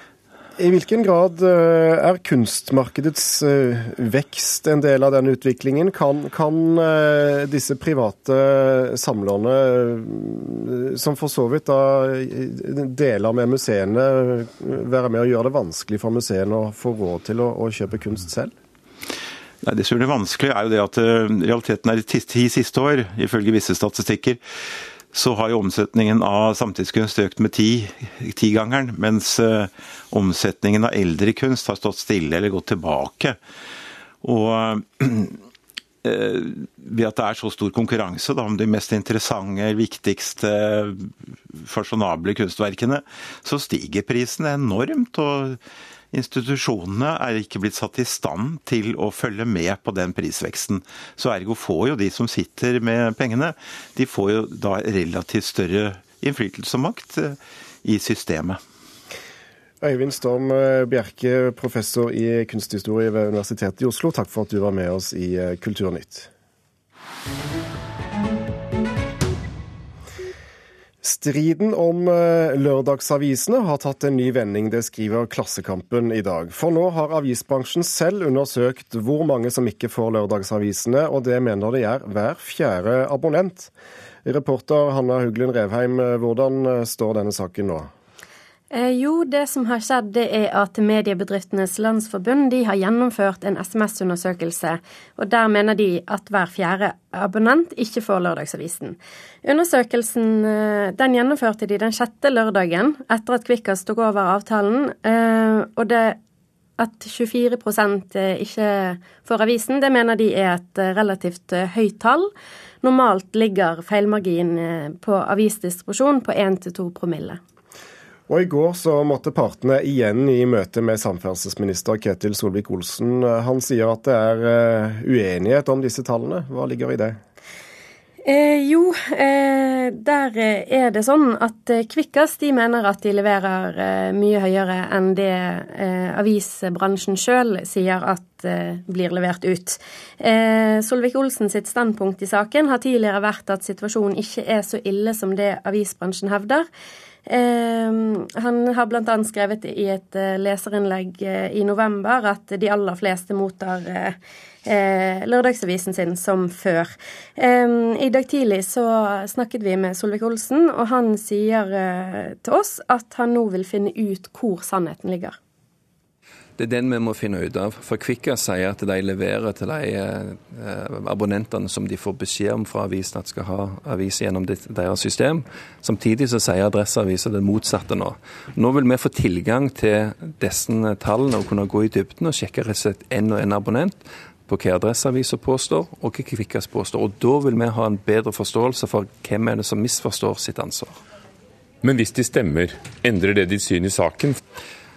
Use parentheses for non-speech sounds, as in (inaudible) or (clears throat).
I hvilken grad eh, er kunstmarkedets eh, vekst en del av den utviklingen? Kan, kan disse private samlerne, som for så vidt da deler med museene, være med å gjøre det vanskelig for museene å få råd til å, å kjøpe kunst selv? Nei, Det som er vanskelig, er jo det at realiteten er i siste år, ifølge visse statistikker, så har jo omsetningen av samtidskunst økt med ti, tigangeren, mens uh, omsetningen av eldre kunst har stått stille eller gått tilbake. Og uh, (clears throat) ved at det er så stor konkurranse da, om de mest interessante, viktigste, fasjonable kunstverkene, så stiger prisen enormt. og institusjonene er ikke blitt satt i stand til å følge med på den prisveksten. Så ergo får jo de som sitter med pengene, de får jo da relativt større innflytelse og makt eh, i systemet. Øyvind Storm eh, Bjerke, professor i kunsthistorie ved Universitetet i Oslo, takk for at du var med oss i eh, Kulturnytt. Striden om eh, lørdagsavisene har tatt en ny vending, det skriver Klassekampen i dag. For nå har avisbransjen selv undersøkt hvor mange som ikke får lørdagsavisene, og det mener de er hver fjerde abonnent. Reporter Hanna Huglen Revheim, eh, hvordan eh, står denne saken nå? Eh, jo, det som har skjedd, det er at Mediebedriftenes Landsforbund de har gjennomført en SMS-undersøkelse. og Der mener de at hver fjerde abonnent ikke får Lørdagsavisen. Undersøkelsen eh, den gjennomførte de den sjette lørdagen etter at Kvikkas tok over avtalen. Eh, og det at 24% ikke får avisen, det mener de er et relativt høyt tall. Normalt ligger feilmargin på avisdistribusjon på 1-2 promille. Og I går så måtte partene igjen i møte med samferdselsminister Ketil Solvik-Olsen. Han sier at det er eh, uenighet om disse tallene. Hva ligger i det? Eh, jo, eh, der er det sånn at eh, Kvikkas de mener at de leverer eh, mye høyere enn det eh, avisbransjen sjøl sier at blir levert ut. Solvik-Olsen sitt standpunkt i saken har tidligere vært at situasjonen ikke er så ille som det avisbransjen hevder. Ehm, han har bl.a. skrevet i et eh, leserinnlegg eh, i november at de aller fleste mottar eh, lørdagsavisen sin som før. I dag tidlig så snakket vi med Solvik-Olsen, og han sier til oss at han nå vil finne ut hvor sannheten ligger. Det er den vi må finne ut av. For Kvikka sier at de leverer til de eh, abonnentene som de får beskjed om fra avisen at skal ha avis gjennom deres system. Samtidig så sier Adresseavisa det motsatte nå. Nå vil vi få tilgang til disse tallene og kunne gå i dybden og sjekke rett og slett en og en abonnent på hva Adresseavisa påstår, og hva Kvikkas påstår. Og Da vil vi ha en bedre forståelse for hvem er det som misforstår sitt ansvar. Men hvis de stemmer, endrer det ditt syn i saken?